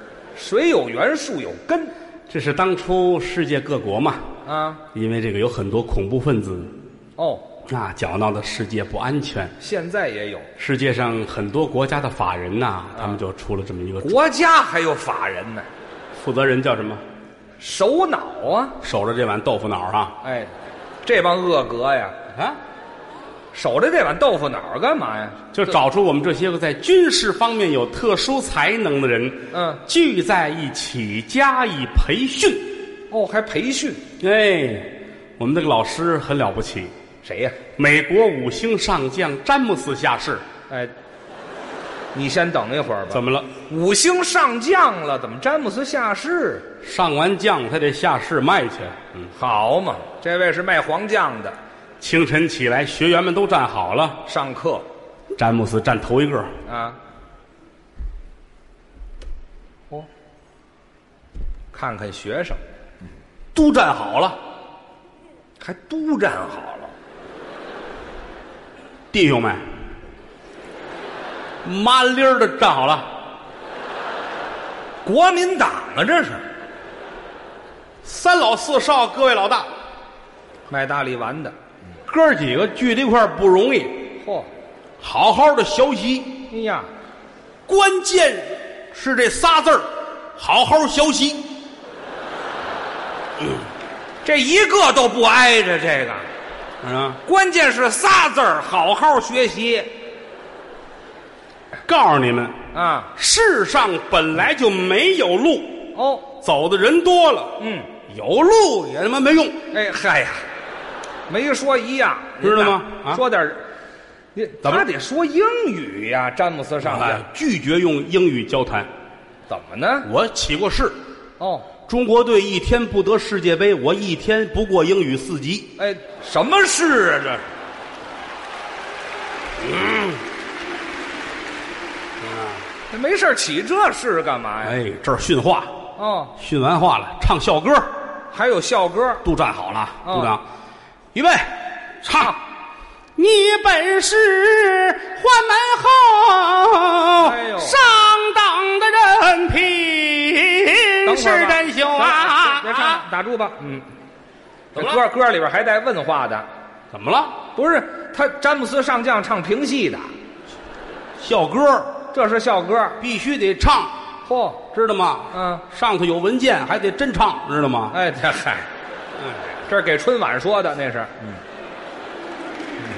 水有源，树有根这是当初世界各国嘛，啊。因为这个有很多恐怖分子哦，啊，搅闹的世界不安全。现在也有世界上很多国家的法人呐、他们就出了这么一个国家还有法人呢，负责人叫什么？首脑啊。守着这碗豆腐脑啊哎，这帮恶格呀，啊，守着这碗豆腐脑干嘛呀？就找出我们这些个在军事方面有特殊才能的人，嗯聚在一起加以培训。哦，还培训哎，我们这个老师很了不起，谁呀、美国五星上将詹姆斯下士，哎，你先等一会儿吧。怎么了？五星上将了，怎么詹姆斯下士？上完将他得下士卖去。嗯，好嘛，这位是卖黄酱的，清晨起来，学员们都站好了，上课詹姆斯站头一个。啊。哦，看看学生，都站好了，还督战好了。弟兄们，麻利儿的站好了，国民党啊，这是三老四少，各位老大，卖大力丸的。哥儿几个聚在一块儿不容易，嚯、好好的学习。哎呀，关键是这仨字儿，好好学习。这一个都不挨着这个，啊，关键是仨字儿，好好学习告诉你们，啊。世上本来就没有路，哦，走的人多了，嗯。有路也他妈没用。哎嗨呀，没说一样，知道吗您呐啊说点儿，你怎么他得说英语呀，詹姆斯上来哎，拒绝用英语交谈。怎么呢？我起过誓，哦，中国队一天不得世界杯，我一天不过英语四级。哎，什么嗯事啊这？嗯没事儿起这事干嘛呀？哎，这儿训话，哦，训完话了，唱校歌，还有校歌，都站好了，哦鼓掌，预备，唱。你本是宦哎门呦后上党的人品等是会儿吧真雄啊！别别唱了，打住吧。嗯，这怎么歌歌里边还带问话的，怎么了？不是他詹姆斯上将唱评戏的，校歌这是校歌。必须得唱，嚯，知道吗？嗯，上头有文件，还得真唱，知道吗？哎，这嗨，嗯哎，这是给春晚说的，那是。嗯，